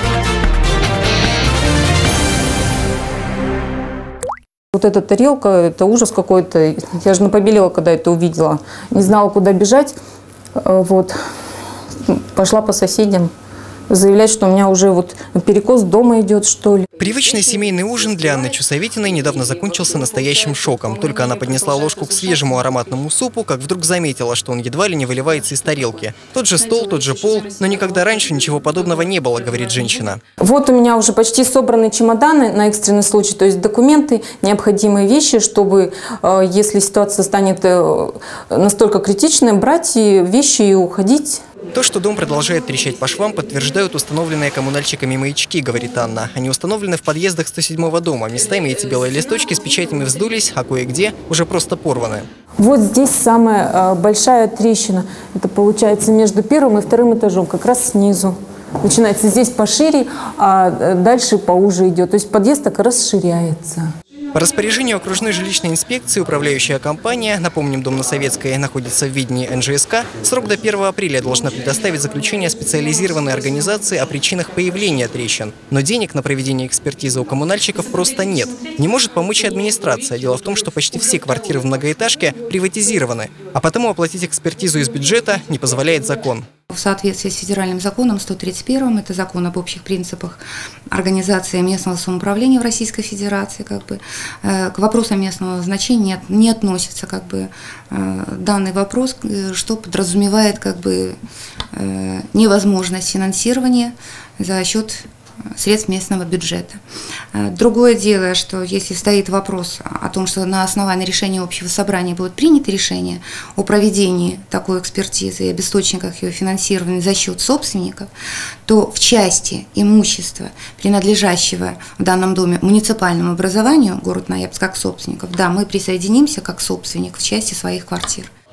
Вот эта тарелка, это ужас какой-то. Я же напобелела, когда это увидела. Не знала, куда бежать. Э, Вот. Пошла по соседям заявлять, что у меня уже вот перекос дома идет, что ли. Привычный семейный ужин для Анны Чусовитиной недавно закончился настоящим шоком. Только она поднесла ложку к свежему ароматному супу, как вдруг заметила, что он едва ли не выливается из тарелки. Тот же стол, тот же пол, но никогда раньше ничего подобного не было, говорит женщина. Вот у меня уже почти собраны чемоданы на экстренный случай, то есть документы, необходимые вещи, чтобы, э, если ситуация станет э, настолько критичной, брать и вещи и уходить. То, что дом продолжает трещать по швам, подтверждают установленные коммунальщиками маячки, говорит Анна. Они установлены в подъездах 107 дома. Местами эти белые листочки с печатями вздулись, а кое-где уже просто порваны. Вот здесь самая э, большая трещина. Это получается между первым и вторым этажом, как раз снизу. Начинается здесь пошире, а э, дальше поуже идет. То есть подъезд так расширяется. По распоряжению окружной жилищной инспекции управляющая компания, напомним, дом на Советской находится в видении НЖСК, срок до 1 апреля должна предоставить заключение специализированной организации о причинах появления трещин. Но денег на проведение экспертизы у коммунальщиков просто нет. Не может помочь и администрация. Дело в том, что почти все квартиры в многоэтажке приватизированы, а потому оплатить экспертизу из бюджета не позволяет закон. В соответствии с федеральным законом 131, это закон об общих принципах организации местного самоуправления в Российской Федерации, как бы, э, к вопросам местного значения не, не относится как бы, э, данный вопрос, э, что подразумевает как бы, невозможность финансирования за счет средств местного бюджета. Э, Другое дело, что если стоит вопрос о том, что на основании решения общего собрания будет принято решение о проведении такой экспертизы и об источниках ее финансирования за счет собственников, то в части имущества, принадлежащего в данном доме муниципальному образованию, город Ноябрьск как собственников, да, мы присоединимся как собственник в части своих квартир.